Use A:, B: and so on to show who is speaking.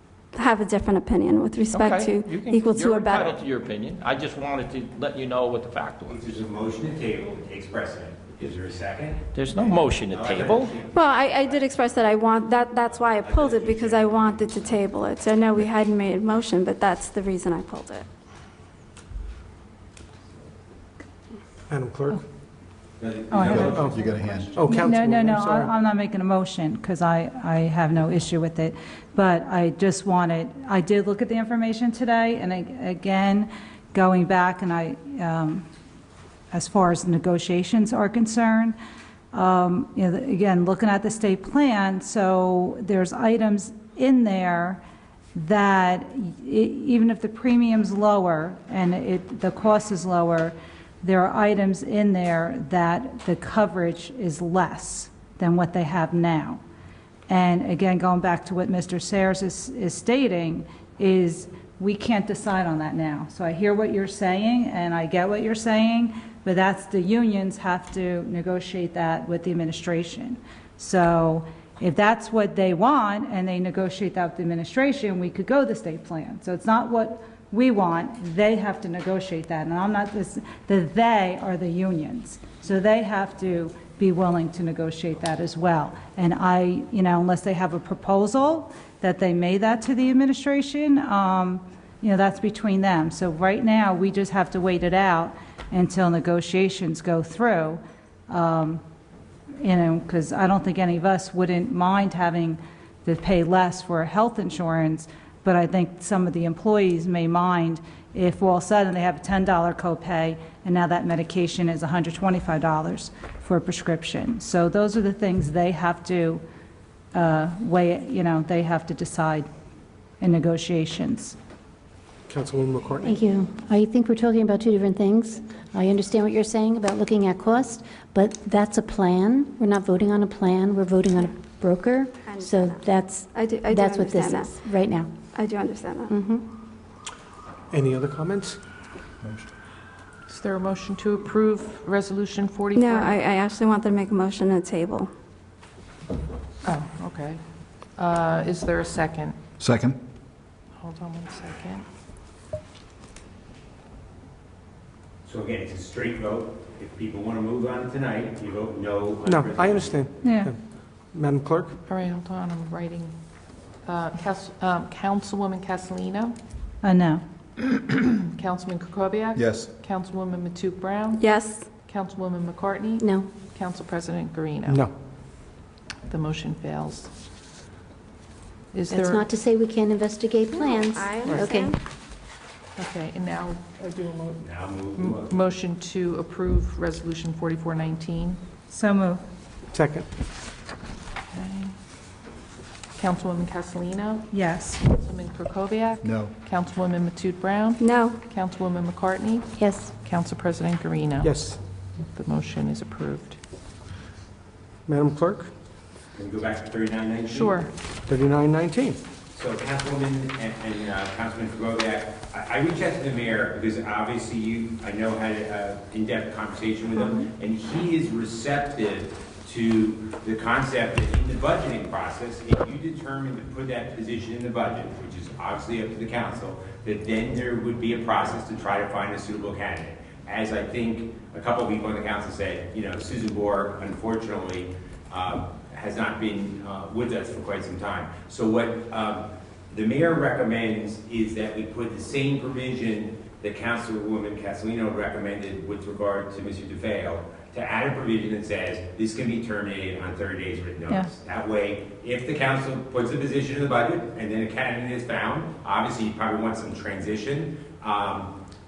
A: have a different opinion with respect
B: Okay,
A: to
B: you can-
A: equal to or
B: You're
A: better.
B: entitled to your opinion. I just wanted to let you know what the fact was.
C: If there's a motion to table, it takes precedent. Is there a second?
B: There's no
A: Mm-hmm.
B: motion to table.
A: Well, I, I did express that I want, that, that's why I pulled it, because I wanted to table it. So I know we hadn't made a motion, but that's the reason I pulled it.
D: Madam Clerk?
E: Oh, I have
D: Oh,
F: You got a hand.
D: Oh, Councilwoman,
E: No, no, no,
D: I'm
E: I-
D: sorry.
E: I'm not making a motion, because I, I have no issue with it. But I just wanted, I did look at the information today, and I- again, going back, and I, um, as far as negotiations are concerned, um, you know, again, looking at the state plan, so there's items in there that e- even if the premium's lower and it, the cost is lower, there are items in there that the coverage is less than what they have now. And again, going back to what Mr. Sayers is, is stating, is we can't decide on that now. So I hear what you're saying, and I get what you're saying, but that's, the unions have to negotiate that with the administration. So if that's what they want, and they negotiate that with the administration, we could go the state plan. So it's not what we want, they have to negotiate that. And I'm not, this- the "they" are the unions. So they have to be willing to negotiate that as well. And I, you know, unless they have a proposal that they made that to the administration, um, you know, that's between them. So right now, we just have to wait it out until negotiations go through, um, you know, because I don't think any of us wouldn't mind having to pay less for health insurance, but I think some of the employees may mind if all of a sudden they have a $10 copay, and now that medication is $125 for a prescription. So those are the things they have to uh, weigh, you know, they have to decide in negotiations.
D: Councilwoman McCartney?
G: Thank you. I think we're talking about two different things. I understand what you're saying about looking at cost, but that's a plan. We're not voting on a plan, we're voting on a broker.
A: I
G: So
A: understand that.
G: that's,
A: I do- I do
G: that's what this
A: understand
G: is, right now. Mm-hmm.
A: I do understand that.
D: Any other comments?
H: Is there a motion to approve Resolution 44?
A: No, I, I actually wanted to make a motion to table.
H: Oh, okay. Uh, Is there a second?
F: Second?
H: Hold on one second.
C: So again, it's a straight vote. If people want to move on tonight, you vote no. on
D: No, I
C: resolution.
D: understand.
E: Yeah.
D: Madam Clerk?
H: All right, hold on, I'm writing. Uh, Cas- um, Councilwoman Castellino,
E: Uh, no.
H: Councilman Kukoviac?
F: Yes.
H: Councilwoman Matute Brown,
A: Yes,
H: Councilwoman McCartney,
G: No,
H: Council President Garino.
D: No.
H: The motion fails. Is
G: that's
H: there,
G: not to say we can't investigate plans.
A: I
G: Okay.
A: understand.
H: okay, and now I do a mo-
C: Now move the
H: m-
C: vote.
H: motion to approve Resolution 4419.
E: So move.
D: Second?
H: Okay. Councilwoman Castellino,
E: Yes.
H: Councilman Kukoviac?
F: No.
H: Councilwoman Matute Brown,
A: No,
H: Councilwoman McCartney,
G: Yes.
H: Council President Garino.
D: Yes.
H: The motion is approved.
D: Madam Clerk?
C: Can we go back to 3919?
H: Sure.
D: 3919.
C: So Councilwoman and and, uh, Councilman Kukoviac, I I reached out to the mayor because obviously you, I know, had an in-depth conversation with him, and he is receptive to the concept that in the budgeting process, if you determine to put that position in the budget, which is obviously up to the council, that then there would be a process to try to find a suitable candidate. As I think a couple of people on the council said, you know, Susan Bohr, unfortunately, uh, has not been uh, with us for quite some time. So what um, the mayor recommends is that we put the same provision that Councilwoman Castellino recommended with regard to Mr. DeFeo, to add a provision that says this can be terminated on 30 days written notice. That way, if the council puts a position in the budget and then a candidate is found, obviously you probably want some transition, um,